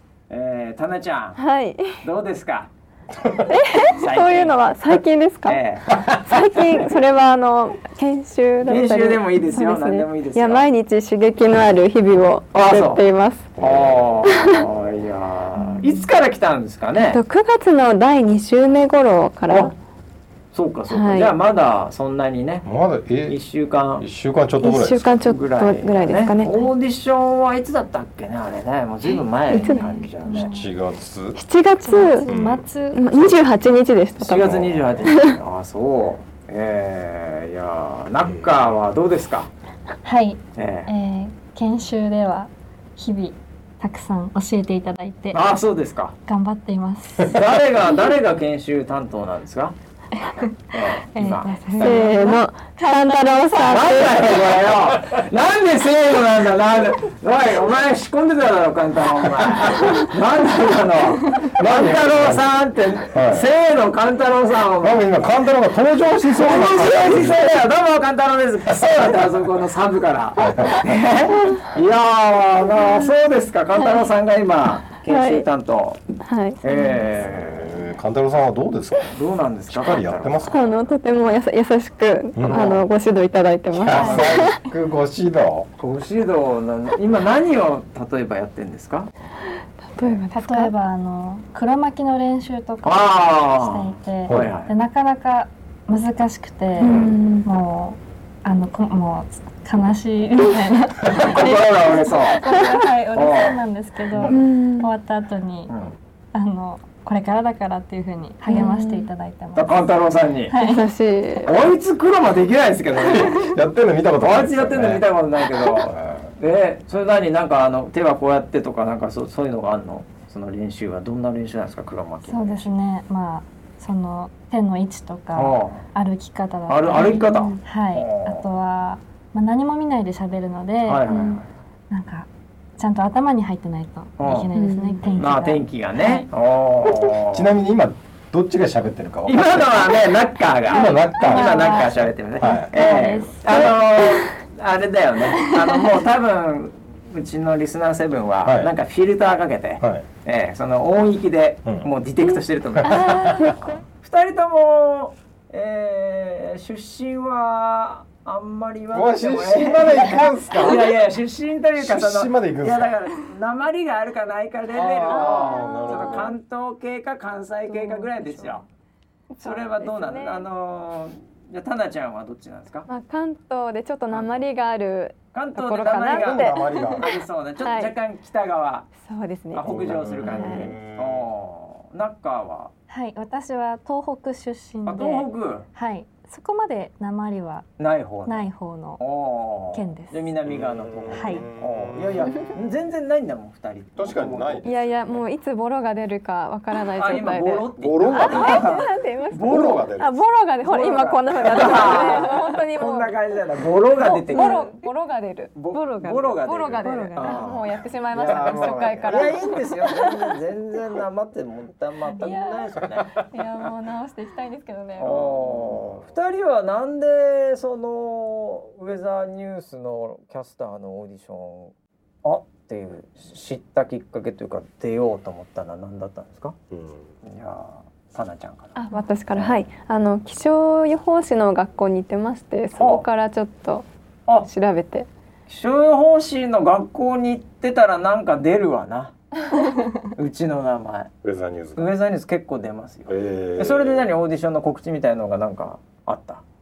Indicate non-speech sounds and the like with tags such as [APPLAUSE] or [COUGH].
えータナちゃんはい。どうですか最近そういうのは最近ですか。え [LAUGHS] 最近、それはあの研修だったり。研修でもいいですよそう何でもいいですいよや、毎日刺激のある日々をあそう送っています。ー、 [LAUGHS] おーいやーいつから来たんですかねと9月の第2週目頃からあそうかそうか、はいじゃあまだそんなにねまだえ1週間一週間ちょっとぐらいで1週すか。間ちょっとぐらいですかね。オーディションはいつだったっけねあれねもうずいぶん前になるじゃんね一月。 7月ん末28日でした。 7月28日ああそうえー、いやーナッカーはどうですか、はい、ええー、研修では日々たくさん教えていただいてー、ああそうですか頑張っています。 [LAUGHS] 誰が誰が研修担当なんです [LAUGHS] か、えー、今えーせーの、勘太郎さんなんでだよこれよなんでせーのなんだなんでおいお前仕込んでただろ簡単お前なんだ今の勘太郎さんって、いせーの勘太郎さんお前なんか今カンタロが登場しそうな面白い姿勢だよ。どうも、カンタロウです。クソだって、あそこのサブから。えいやー、まあ、そうですか。カンタロウさんが今、研修担当。す。はい。ええーカンタロさんはどうですかしー、どうなんですか。。っかりやってますすかあのとてもやさ優しく、んあのご指導いただいてます。優しくご指導ご指導な、今何を例えばやってんですか。例えばですか例えばあの黒巻きの練習とかしていあて、あ。はいはでなかなか難しくて、うんもうあのこもう悲しいみたいない。心が折れそう。はい折れそうなんですけど、う終んわった後に、うん。あのこれからだからっていう風に励ましていただいてます。だ、カンタロウさんに。優しい。こいつ黒まできないですけど [LAUGHS] ね。やってるの見たことこないいつやってんの見たことないけど。えーそれなになんかあの手はこうやってとかなんかそうそういうのがあるのその練習はどんな練習なんですか黒巻きそうですね。まあその手の位置とかあ歩き方だあったり、歩歩き方、うんはい。あーあとはまあ何も見ないで喋るので、はいはいはい、うんなんかちゃんと頭に入ってないといけないですうねん。天気が。まあ天気がね、おーちなみに今どっちが喋ってるかわかん今ないのはねナッカーが今ナッカー今ナッカー喋ってるね、はいえそうでー、あのー、あれだよねあのもう多分うちのリスナーセブンは、はいなんかフィルターかけて、はいえーその音域で、うんもうディテクトしてると思いますあー二人とも、えー、出身はあんまり言わおないくて出も身まで行くんすかいやいや出身というかその出身まで行くんすかいやだから鉛があるかないかレベルのちあーなるほどょっと関東系か関西系かぐらいですよ。それはどうなの、あのじゃあタナちゃんはどっちなんですか。まあ関東でちょっと鉛がある関と東こでろかな鉛っがてあ。まりがありそうね。ちょっとはい若干北側、そうですねあ。北上する感じはでい。おーナッカーははい。私は東北出身あで、東北はい。そこまで鉛はない方ない方の。おー県ですで南側の方はいおーいやいや全然ないんだもん二人確かにないいやいやもういつボロが出るかわからない状あ態で。今ボロってボロが出るなんて言いました。ボロが出るあボロがねほらボロが今こんな風になってますね。本当にもうこんな感じだなボロが出てくるボロボロが出る。ボボロが出るボロが出るボロが出る。あーもうやってしまいましたねいや初回かいら。やいいんですよ全然全然なまってもったまったくないですよねいやもう直していきたいんですけど [LAUGHS] ね。おー二人はなんでそのウェザーニュースのキャスターのオーディションあっていう知ったきっかけというか出ようと思ったのは何だったんですかいやータナちゃんかあ私からはいあの気象予報士の学校に行ってましてそこからちょっとあ調べて気象予報士の学校に行ってたらなんか出るわ [LAUGHS] なうちの名前ウェザーニューズウェザーニュース結構出ますよ、ええそれで何オーディションの告知みたいのがなんかあった